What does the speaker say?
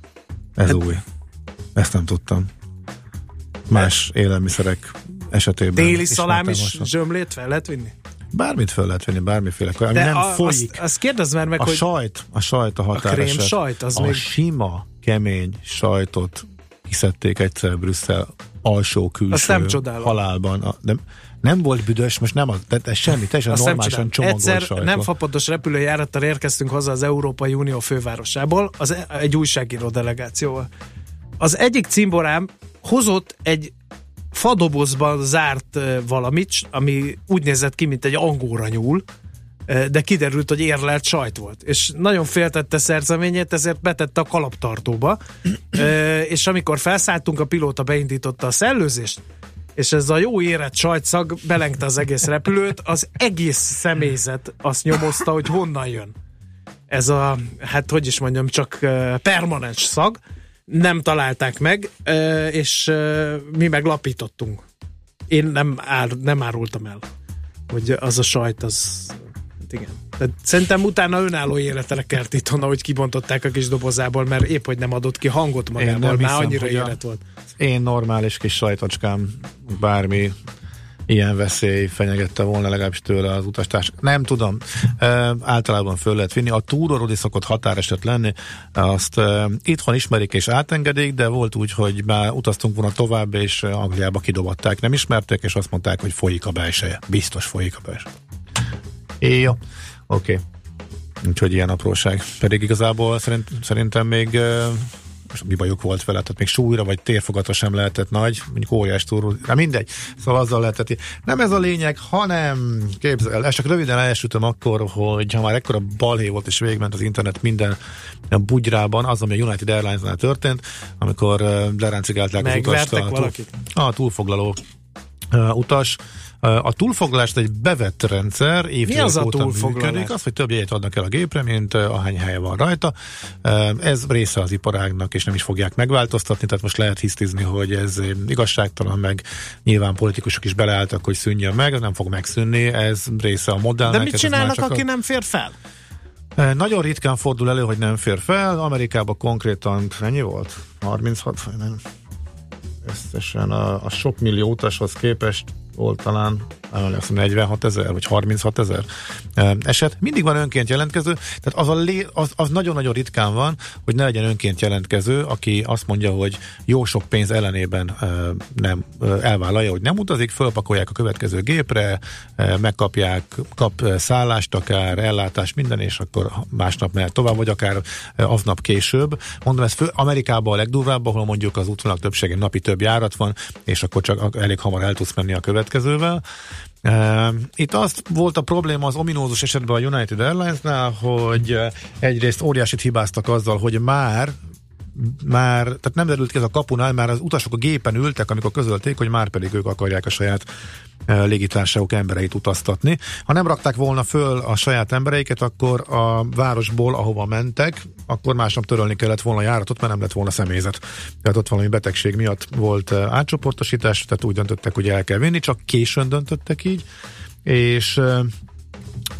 Ez Hát- új. Ezt nem tudtam. Más élelmiszerek esetében. Téli szalám is zsömlét fel lehet vinni? Bármit fel lehet venni, bármiféle, ami De nem a, folyik. azt, azt kérdezd már meg, a hogy sajt, a sajt a határeset. krém sajt, az a még- sima, kemény sajtot kiszedték egyszer Brüsszel alsó külső Azt nem csodálom. halálban. A, de nem volt büdös, most nem az, ez semmi, teljesen azt nem normálisan csomagolt Egyszer sajt. nem fapados repülőjárattal érkeztünk haza az Európai Unió fővárosából, az e- egy újságíró delegációval. Az egyik cimborám hozott egy fadobozban zárt valamit, ami úgy nézett ki, mint egy angóra nyúl, de kiderült, hogy érlelt sajt volt. És nagyon féltette szerzeményét, ezért betette a kalaptartóba, és amikor felszálltunk, a pilóta beindította a szellőzést, és ez a jó érett sajtszag belengte az egész repülőt, az egész személyzet azt nyomozta, hogy honnan jön. Ez a, hát hogy is mondjam, csak permanens szag, nem találták meg, és mi meg lapítottunk. Én nem, ár, nem árultam el, hogy az a sajt, az hát igen. Tehát szerintem utána önálló életre kert itt onnan, hogy kibontották a kis dobozából, mert épp hogy nem adott ki hangot magából, már hiszem, annyira élet volt. Én normális kis sajtocskám bármi ilyen veszély fenyegette volna legalábbis tőle az utastárs. Nem tudom, e, általában föl lehet vinni. A túrorodi szokott határeset lenni, azt e, itthon ismerik és átengedik, de volt úgy, hogy már utaztunk volna tovább, és Angliába kidobatták. Nem ismerték, és azt mondták, hogy folyik a belseje. Biztos folyik a belseje. É, jó, oké. Okay. Úgyhogy ilyen apróság. Pedig igazából szerint, szerintem még mi bajuk volt vele, tehát még súlyra vagy térfogata sem lehetett nagy, mondjuk óriás túró, na mindegy, szóval azzal lehetett. Nem ez a lényeg, hanem képzel, ezt csak röviden elsütöm akkor, hogy ha már ekkora balhé volt és végment az internet minden bugyrában, az, ami a United Airlines-nál történt, amikor leráncigálták az utast a, túl, a túlfoglaló utas. A túlfoglalást egy bevett rendszer, évtizedek az a túlfoglalás? működik, az, hogy több jegyet adnak el a gépre, mint ahány helye van rajta. Ez része az iparágnak, és nem is fogják megváltoztatni, tehát most lehet hisztizni, hogy ez igazságtalan, meg nyilván politikusok is beleálltak, hogy szűnjön meg, ez nem fog megszűnni, ez része a modellnek. De mit csinálnak, aki a... nem fér fel? Nagyon ritkán fordul elő, hogy nem fér fel. Amerikában konkrétan ennyi volt? 36? vagy Nem. Összesen a, a sok millió utashoz képest volt emlékszem, 46 ezer, vagy 36 ezer eset. Mindig van önként jelentkező, tehát az, a lé, az, az nagyon-nagyon ritkán van, hogy ne legyen önként jelentkező, aki azt mondja, hogy jó sok pénz ellenében nem elvállalja, hogy nem utazik, fölpakolják a következő gépre, megkapják, kap szállást akár, ellátást, minden, és akkor másnap mehet tovább, vagy akár aznap később. Mondom, ez fő, Amerikában a legdurvább, ahol mondjuk az útvonalak többsége napi több járat van, és akkor csak elég hamar el tudsz menni a következővel. Itt azt volt a probléma az ominózus esetben a United Airlines-nál, hogy egyrészt óriásit hibáztak azzal, hogy már már, tehát nem derült ki ez a kapunál, már az utasok a gépen ültek, amikor közölték, hogy már pedig ők akarják a saját uh, légitársaságok embereit utaztatni. Ha nem rakták volna föl a saját embereiket, akkor a városból, ahova mentek, akkor másnap törölni kellett volna a járatot, mert nem lett volna személyzet. Tehát ott valami betegség miatt volt uh, átcsoportosítás, tehát úgy döntöttek, hogy el kell vinni, csak későn döntöttek így, és uh,